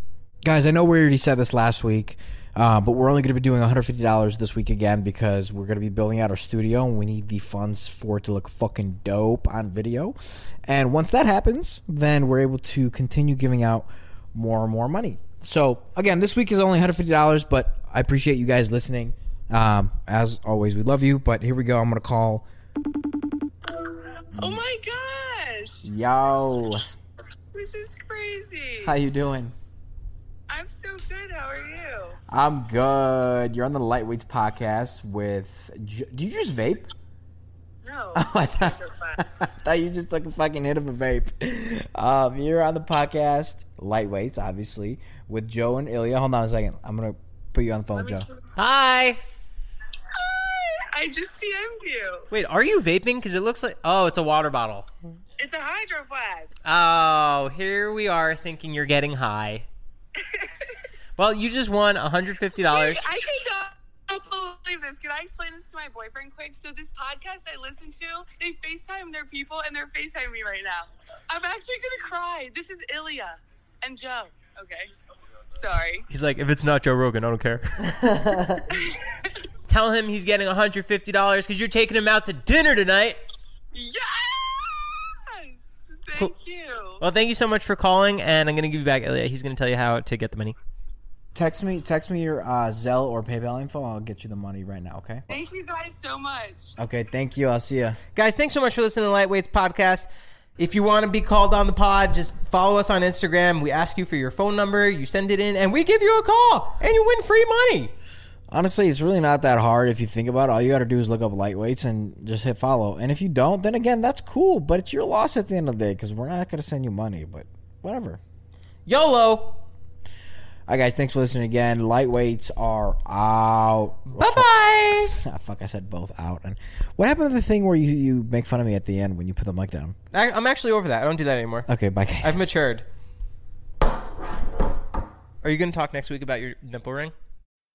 Guys, I know we already said this last week, Uh, but we're only going to be doing $150 this week again because we're going to be building out our studio and we need the funds for it to look fucking dope on video. And once that happens, then we're able to continue giving out more and more money. So, again, this week is only $150, but I appreciate you guys listening. Um, as always, we love you. But here we go. I'm going to call. Oh my gosh! Yo, This is crazy. how you doing? I'm so good. How are you? I'm good. You're on the Lightweights podcast with. J- Do you just vape? No. Oh, I thought, I thought you just took a fucking hit of a vape. Um, you're on the podcast Lightweights, obviously, with Joe and Ilya. Hold on a second. I'm gonna put you on the phone, Joe. Hi. I just DM'd you. Wait, are you vaping? Because it looks like oh, it's a water bottle. It's a hydro flask. Oh, here we are thinking you're getting high. well, you just won $150. I can not believe this. Can I explain this to my boyfriend quick? So this podcast I listen to, they FaceTime their people and they're FaceTime me right now. I'm actually gonna cry. This is Ilya and Joe. Okay. Sorry. He's like, if it's not Joe Rogan, I don't care. Tell him he's getting $150 because you're taking him out to dinner tonight. Yes! Thank Cool. you. Oh. Well, thank you so much for calling, and I'm going to give you back Ilya. He's going to tell you how to get the money. Text me, text me your uh, Zelle or PayPal info. I'll get you the money right now. Okay. Thank you guys so much. Okay. Thank you. I'll see you. Guys, thanks so much for listening to Lightweights Podcast. If you want to be called on the pod, just follow us on Instagram. We ask you for your phone number, you send it in, and we give you a call, and you win free money. Honestly, it's really not that hard if you think about it. All you got to do is look up lightweights and just hit follow. And if you don't, then again, that's cool. But it's your loss at the end of the day because we're not going to send you money. But whatever. YOLO. All right, guys. Thanks for listening again. Lightweights are out. Bye bye. Ah, fuck, I said both out. And what happened to the thing where you, you make fun of me at the end when you put the mic down? I'm actually over that. I don't do that anymore. Okay, bye, guys. I've matured. Are you going to talk next week about your nipple ring?